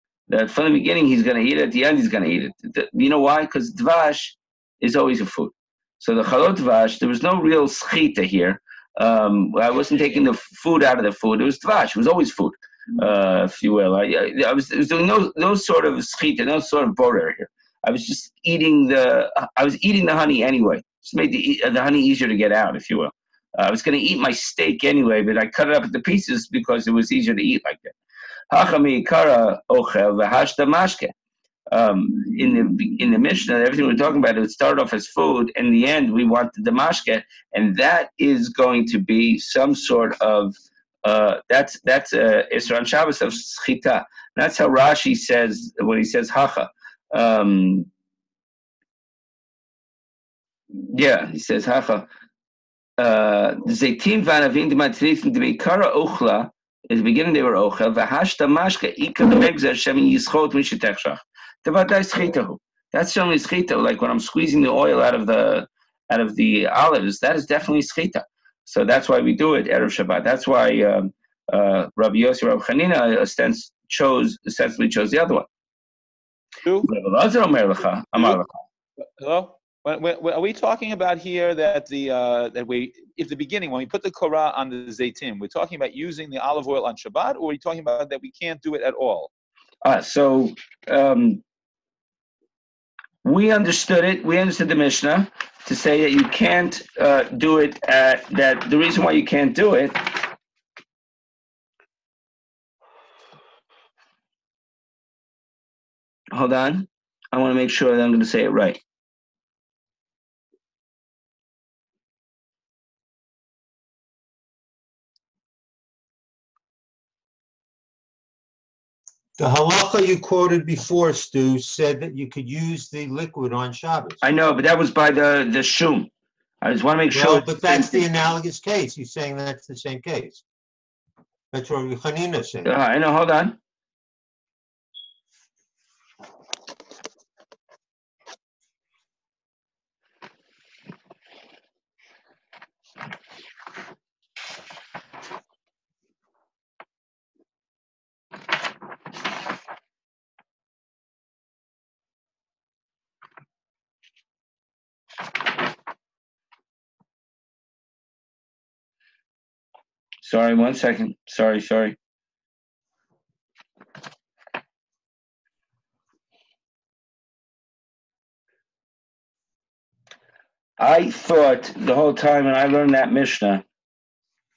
That from the beginning he's going to eat it, at the end he's going to eat it. You know why? Because dvash is always a food. So the chalot vash, there was no real schita here. Um, I wasn't taking the food out of the food. It was dvash. It was always food, uh, if you will. I, I, was, I was doing no, no sort of schita, no sort of borer here. I was just eating the. I was eating the honey anyway. Just made the, the honey easier to get out, if you will. Uh, I was going to eat my steak anyway, but I cut it up into pieces because it was easier to eat like that. Um, in the in the Mishnah, everything we're talking about, it would start off as food. In the end, we want the mashke, and that is going to be some sort of uh, that's that's uh, Shabbos of schita. That's how Rashi says when he says hacha. Um, yeah, he says hacha. Uh, Zaitim vanavim ochla. In the beginning, they were ochel. V'hashta mashka ikar megzer shem yischot mishetechshach. That's certainly schita. Like when I'm squeezing the oil out of the out of the olives, that is definitely schita. So that's why we do it erev Shabbat. That's why um, uh, Rabbi Yossi, Rabbi ostens, chose ostensibly chose the other one. Hello. Are we talking about here that the uh, that we if the beginning when we put the korah on the zaytim, we're talking about using the olive oil on Shabbat, or are we talking about that we can't do it at all? Uh, so um, we understood it. We understood the Mishnah to say that you can't uh, do it at that. The reason why you can't do it. Hold on. I want to make sure that I'm going to say it right. The halacha you quoted before, Stu, said that you could use the liquid on Shabbos. I know, but that was by the the shum. I just want to make Well, sure. but that's the analogous case. He's saying that's the same case. That's what Hanina's saying. Uh, I know, hold on. Sorry, one second. Sorry, sorry. I thought the whole time when I learned that Mishnah